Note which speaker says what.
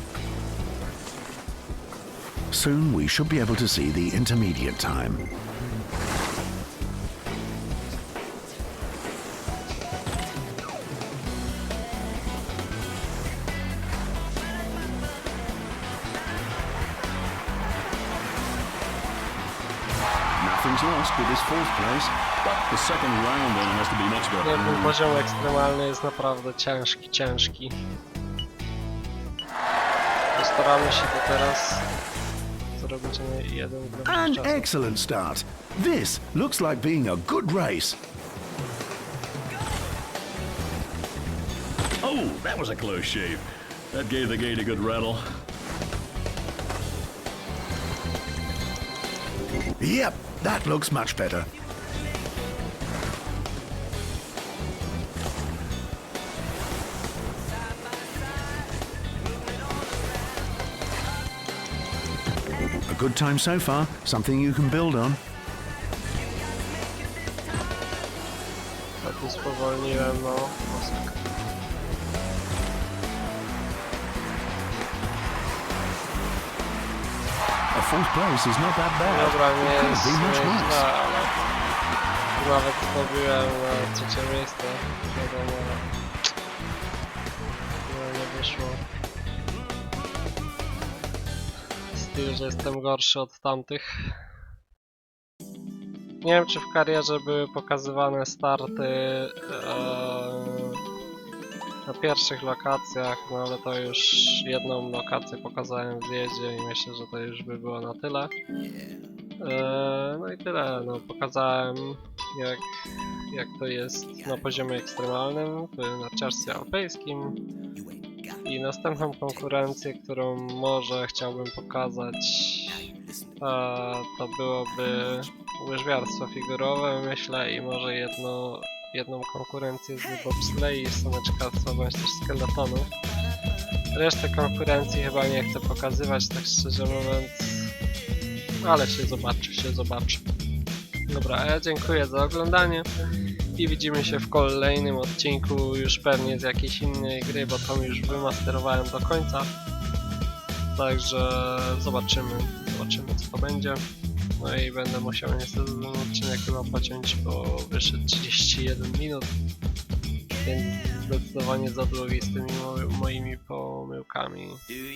Speaker 1: Soon we should be able to see the intermediate time.
Speaker 2: Nie,
Speaker 3: better.
Speaker 2: ten poziom ekstremalny jest naprawdę ciężki, ciężki. Postaramy się to teraz zrobić na jeden
Speaker 1: An
Speaker 2: gromszy czas.
Speaker 1: excellent start. This looks like being a good race.
Speaker 3: Oh, that was a close shave. That gave the gate a good rattle.
Speaker 1: Yep, that looks much better. Good time so far, something you can build on.
Speaker 2: Ja tu spowolniłem, no. Mocno.
Speaker 1: A fourth place is not that bad.
Speaker 2: Dobra, nie
Speaker 1: Could
Speaker 2: jest,
Speaker 1: be
Speaker 2: nie
Speaker 1: much
Speaker 2: jest
Speaker 1: worse.
Speaker 2: źle, ale nawet zdobyłem e, trzecie miejsce. Wiadomo, ale no, nie wyszło. Styl, że jestem gorszy od tamtych. Nie wiem, czy w karierze były pokazywane starty e, na pierwszych lokacjach, no ale to już jedną lokację pokazałem w zjeździe i myślę, że to już by było na tyle. Eee, no i tyle, no pokazałem jak, jak to jest na poziomie ekstremalnym w narciarstwie alpejskim i następną konkurencję, którą może chciałbym pokazać e, to byłoby łyżwiarstwo figurowe myślę i może jedno, jedną konkurencję z bobsleigh, saneczkarstwa bądź też skeletonów. Resztę konkurencji chyba nie chcę pokazywać, tak szczerze mówiąc. Ale się zobaczy, się zobaczy. Dobra, a ja dziękuję za oglądanie i widzimy się w kolejnym odcinku już pewnie z jakiejś innej gry, bo tą już wymasterowałem do końca. Także zobaczymy, zobaczymy co to będzie. No i będę musiał niestety ten odcinek chyba pociąć, bo wyszedł 31 minut. Więc zdecydowanie za długi z tymi mo- moimi pomyłkami.